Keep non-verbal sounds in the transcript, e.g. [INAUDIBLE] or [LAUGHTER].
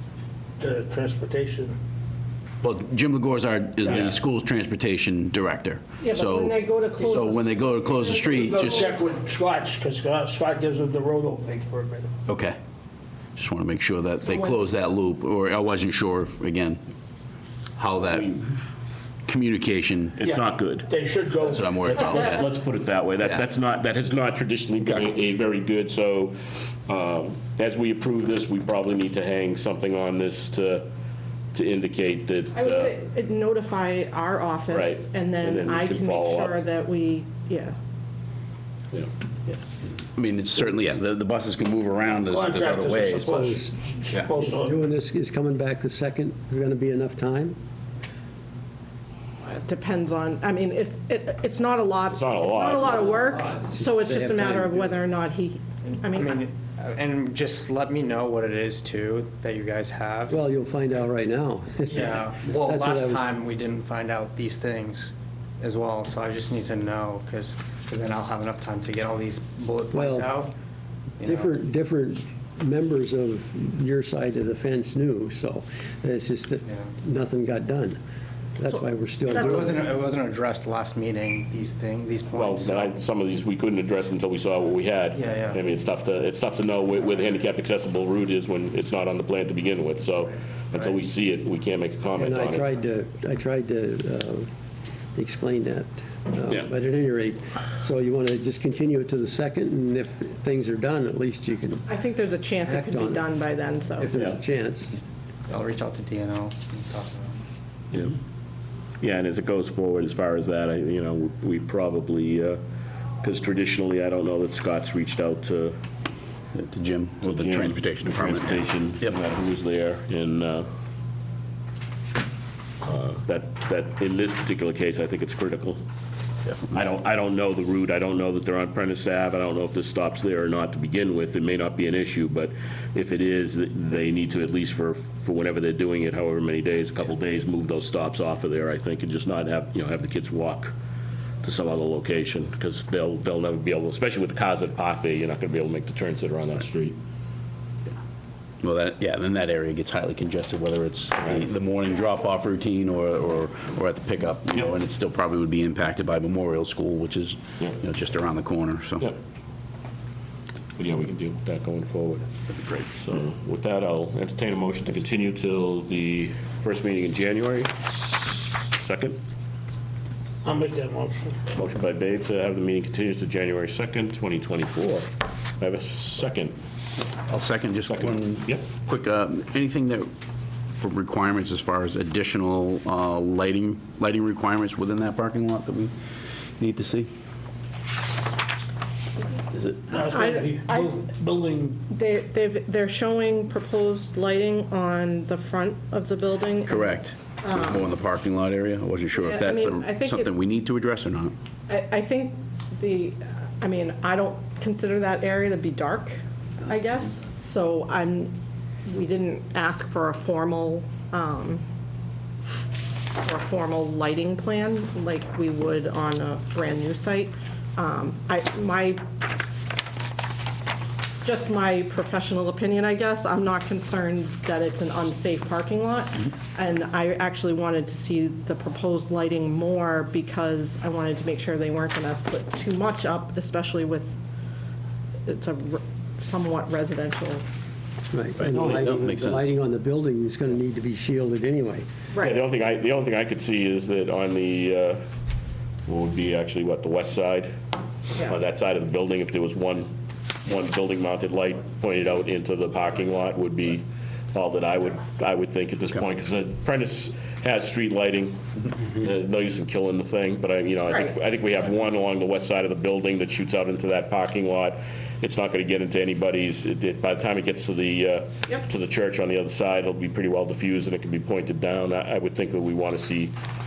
the transportation. Well, Jim Legore is our, is Yeah. the school's transportation director. Yeah, but So- when they go to close So the- when they go to close the street, just, Check with Scotts, because Scott gives them the road opening permit. okay. Just want to make sure that they So when- close that loop, or I wasn't sure, if, again, how that communication, It's not good. They should go. that's what I'm worried about. Let's- okay. Let's put it that way. That, Yeah. that's not, that has not traditionally been a very good, so um, as we approve this, we probably need to hang something on this to, to indicate that. I would uh, say it notify our office, Right. and And then then we I can can make follow up. sure that we, yeah. yeah. I mean, it's certainly, yeah, the the buses can move around, there's there's other Contractors are ways. but- supposed, supposed to. Doing this is coming back the second, there's gonna be enough time? It Depends on, I mean, if, it, it's not a lot. It's not a lot. It's not a lot of work, so it's They just a have matter time of to do whether or not he, I I mean, uh, mean, and just let me know what it is too that you guys have. Well, you'll find out right now. [LAUGHS] yeah. Well, That's what I last was- time we didn't find out these things as well, so I just need to know because then I'll have enough time to get all these bullet points Well, out. you know. Different, different members of your side of the fence knew, so it's just that Yeah. nothing got done. That's why we're still That's- It doing it. wasn't. It wasn't addressed last meeting. These thing. These Well, points. now, some of these we couldn't address until we saw what we had. Yeah, yeah. I mean, it's tough to, it's tough to know where where the handicap accessible route is when it's not on the plan to begin with, so until we see it, we can't make a comment And on it. I tried to, I tried to uh, explain that. Uh, Yeah. But at any rate, so you want to just continue it to the second, and if things are done, at least you can, I think there's a chance it Act could on be it. done by then, so. if there's a chance. I'll reach out to DNO. And talk to them. Yeah. Yeah, and as it goes forward, as far as that, I, you know, we probably, because traditionally, I don't know that Scott's reached out to To Jim, or the Jim, transportation department. Transportation, Yep. uh, who was there, and uh, uh, that, that, in this particular case, I think it's critical. I don't, I don't know the route, I don't know that they're on Prentice Ave, I don't know if this stops there or not to begin with, it may not be an issue, but if it is, th- they need to, at least for, for whenever they're doing it, however many days, a couple days, move those stops off of there, I think, and just not have, you know, have the kids walk to some other location, because they'll, they'll never be able, especially with the cars that park there, you're not gonna be able to make the turns that are on that street. Well, that, yeah, then that area gets highly congested, whether it's the the morning drop-off routine or, or or at the pickup, you know, and it still probably would be impacted by Memorial School, which is, you know, just around the corner, so. Yep. But yeah, we can deal with that going forward. That'd be great. So with that, I'll entertain a motion to continue till the first meeting in January. Second, I'll make that motion. motion by Babe to have the meeting continued to January 2nd, 2024. I have a second. I'll second, just one Second. Yep. quick, uh, anything that, for requirements as far as additional uh, lighting, lighting requirements within that parking lot that we need to see? Is it? Now it's gonna be I- I- bu- Building, They, they've, they're showing proposed lighting on the front of the building. Correct. More in the parking lot area? I wasn't sure if Yeah, I that's mean, I think a- it- something we need to address or not. I, I think the, I mean, I don't consider that area to be dark, I guess, so I'm, we didn't ask for a formal, um, for a formal lighting plan like we would on a brand-new site. Um, I, my, just my professional opinion, I guess, I'm not concerned that it's an unsafe parking lot. And I actually wanted to see the proposed lighting more because I wanted to make sure they weren't going to put too much up, especially with, it's a re- somewhat residential. Right, and the No, Oh, that lighting, makes the sense. lighting on the building is gonna need to be shielded anyway. Yeah, the only thing I, the only thing I could see is that on the, uh, what would be actually, what, the west side? Yeah. On that side of the building, if there was one, one building-mounted light pointed out into the parking lot would be all that I would, I would think at this point, because Prentice has street lighting, Uh, no use in killing the thing, but I, you know, I think, Mm-hmm. Right. I think we have one along the west side of the building that shoots out into that parking lot. It's not going to get into anybody's, it- it- by the time it gets to the, uh, Yep. to the church on the other side, it'll be pretty well diffused and it can be pointed down. I I would think that we want to see